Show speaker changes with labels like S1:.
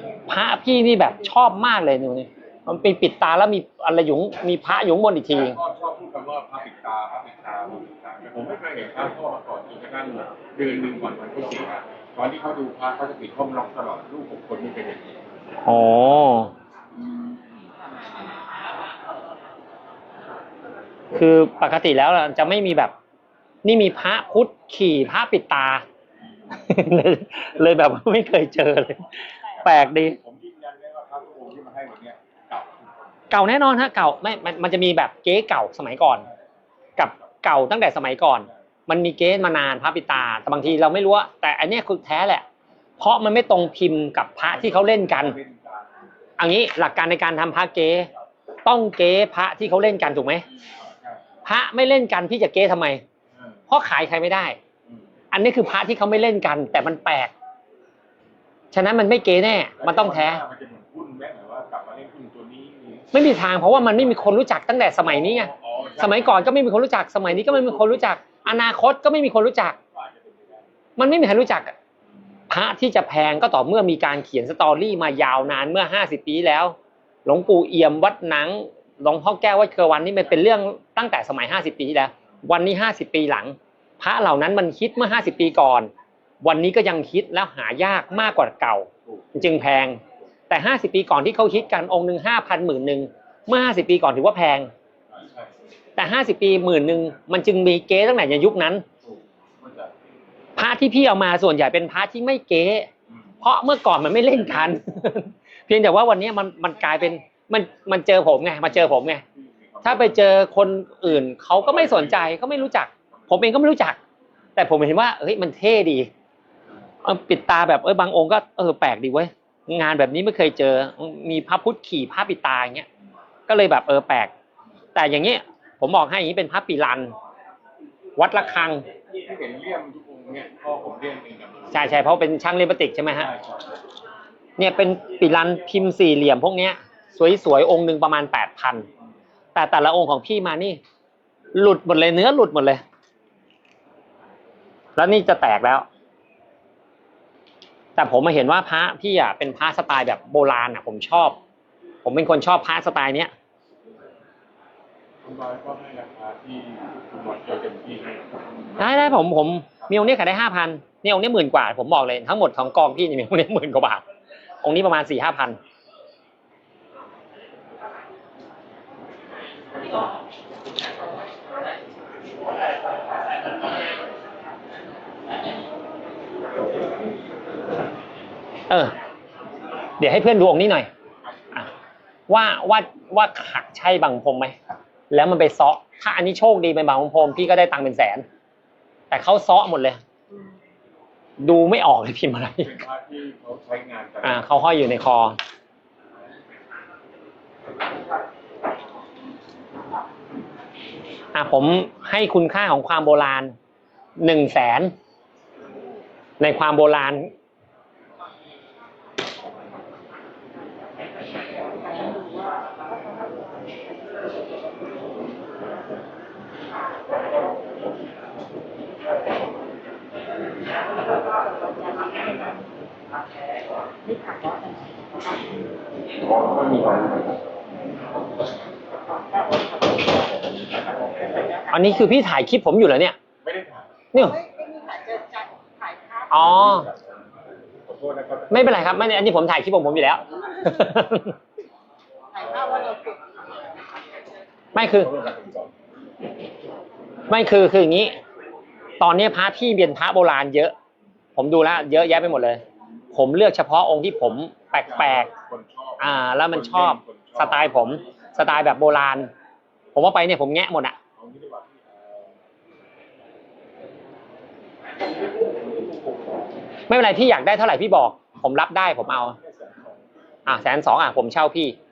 S1: พระพี่นี่แบบชอบมากเลยหนูนี่มันไปปิดตาแล้วมีอะไรอยู่ข้างมีพระอยู่ข้างบนอีกที
S2: ชอบชอบพูดคำว่าพระปิดตาพระปิดตาพระปิดตาแต่ผมไม่เคยเห็นพระพ่อมาก่อนจนกระทั่งเดือนหนึ่งก่อนวันเขาเสียตอนที่เขาดูพระเขาจะปิดห้องล็อกตลอดลูกผมคนนี้เป็นอย่างนี้
S1: อ๋อ คือปกติแล้วจะไม่มีแบบ นี่มีพระพุทธขี่พระปิดตา เลยเลยแบบว่าไม่เคยเจอเลย แปลกดี
S2: ผมยืนยันได้ว่าพระทุกองค์ที่มาให้วันเนี้ยเก่า
S1: เก่าแน่นอนฮะเก่าไม่มันมันจะมีแบบเก๊เก่าสมัยก่อน กับเก่าตั้งแต่สมัยก่อน มันมีเก๊มานานพระปิดตาแต่บางทีเราไม่รู้ว่าแต่อันเนี้ยคือแท้แหละ เพราะมันไม่ตรงพิมพ์กับพระที่เขาเล่นกัน
S2: เป็นการ
S1: อันนี้หลักการในการทำพระเก๊ต้องเก๊พระที่เขาเล่นกันถูกไหม
S2: ใช่
S1: พระไม่เล่นกันพี่จะเก๊ทำไม
S2: เออ
S1: เพราะขายใครไม่ได้
S2: อืม
S1: อันนี้คือพระที่เขาไม่เล่นกัน แต่มันแปลก ฉะนั้นมันไม่เก๊แน่ มันต้องแท้
S2: มันจะเหมือนหุ้นแม้แต่ว่ากลับมาเล่นหุ้นตัวนี้
S1: ไม่มีทางเพราะว่ามันไม่มีคนรู้จักตั้งแต่สมัยนี้ไง
S2: อ๋อใช่
S1: สมัยก่อนก็ไม่มีคนรู้จัก สมัยนี้ก็ไม่มีคนรู้จัก อนาคตก็ไม่มีคนรู้จัก
S2: ก็อาจจะเป็นไปได้
S1: มันไม่มีใครรู้จักอะพระที่จะแพงก็ต่อเมื่อมีการเขียนสตอรี่มายาวนานเมื่อห้าสิบปีแล้ว หลวงปู่เอี่ยมวัดหนัง หลวงพ่อแก้ววัดเครือวันนี่มันเป็นเรื่องตั้งแต่สมัยห้าสิบปีที่แล้ว วันนี้ห้าสิบปีหลัง พระเหล่านั้นมันฮิตเมื่อห้าสิบปีก่อน วันนี้ก็ยังฮิตแล้วหายากมากกว่าเก่า จึงแพง แต่ห้าสิบปีก่อนที่เขาฮิตกันองค์หนึ่งห้าพันหมื่นหนึ่งเมื่อห้าสิบปีก่อนถือว่าแพง แต่ห้าสิบปีหมื่นหนึ่งมันจึงมีเก๊ตั้งแต่ในยุคนั้นพระที่พี่เอามาส่วนใหญ่เป็นพระที่ไม่เก๊เพราะเมื่อก่อนมันไม่เล่นกัน เพียงแต่ว่าวันนี้มันมันกลายเป็นมันมันเจอผมไงมาเจอผมไงถ้าไปเจอคนอื่นเขาก็ไม่สนใจก็ไม่รู้จัก ผมเองก็ไม่รู้จัก แต่ผมเห็นว่าเฮ้ยมันเท่ดีเออปิดตาแบบเออบางองค์ก็เออแปลกดีเว้ยงานแบบนี้ไม่เคยเจอ มีพระพุทธขี่พระปิดตาอย่างเงี้ยก็เลยแบบเออแปลก แต่อย่างเงี้ยผมบอกให้อย่างนี้เป็นพระปีรัน วัดระฆัง
S2: ที่เห็นเลี่ยมทุกองค์เนี่ยพ่อผมเลี่ยมเองนะ
S1: ใช่ใช่เพราะเป็นช่างเลปติกใช่ไหมฮะ
S2: ใช่ใช่
S1: เนี่ยเป็นปิรันพิมพ์สี่เหลี่ยมพวกเนี้ย สวยๆองค์หนึ่งประมาณแปดพันแต่แต่ละองค์ของพี่มานี่ หลุดหมดเลยเนื้อหลุดหมดเลย แล้วนี่จะแตกแล้ว แต่ผมมาเห็นว่าพระพี่อะเป็นพระสไตล์แบบโบราณอะ ผมชอบ ผมเป็นคนชอบพระสไตล์เนี้ย
S2: คุณบอยก็ให้ราคาที่คุณบอยเจอเต็มที่ให้
S1: ได้ได้ผมผมมีองค์นี้ขายได้ห้าพันนี่องค์นี้หมื่นกว่า ผมบอกเลยทั้งหมดของกองพี่นี่มีองค์นี้หมื่นกว่าบาทองค์นี้ประมาณสี่ห้าพัน เออ เดี๋ยวให้เพื่อนดูองค์นี้หน่อยอะว่าว่าว่าขักใช่บางพรมไหมแล้วมันไปเซาะถ้าอันนี้โชคดีเป็นบางพรมพี่ก็ได้ตังค์เป็นแสน แต่เขาเซาะหมดเลย ดูไม่ออกเลยพิมพ์อะไร
S2: เป็นพระที่เขาใช้งานกัน
S1: อ่าเขาห้อยอยู่ในคอ อะผมให้คุณค่าของความโบราณหนึ่งแสนในความโบราณ
S2: ก็มีความ
S1: อันนี้คือพี่ถ่ายคลิปผมอยู่เหรอเนี่ย
S2: ไม่ได้ถ่าย
S1: เนี่ย
S3: ไม่ไม่มีถ่ายจะจะถ่ายภาพ
S1: อ๋อ
S2: ขอโทษนะครับ
S1: ไม่เป็นไรครับไม่อันนี้ผมถ่ายคลิปของผมอยู่แล้ว
S3: ถ่ายภาพว่าเราฝึก
S1: ไม่คือไม่คือคืออย่างนี้ ตอนนี้พระที่เป็นพระโบราณเยอะ ผมดูแล้วเยอะแยะไปหมดเลย ผมเลือกเฉพาะองค์ที่ผมแปลก
S2: คนชอบ
S1: ๆ อ่าแล้วมันชอบ
S2: คน
S1: สไตล์ผม สไตล์แบบโบราณ ผมว่าไปเนี่ยผมแงะหมดอะ
S2: เอางี้ดีกว่าพี่เอ่อ
S1: ไม่เป็นไรพี่อยากได้เท่าไหร่พี่บอก ผมรับได้ผมเอาอะแสนสองอะผมเช่าพี่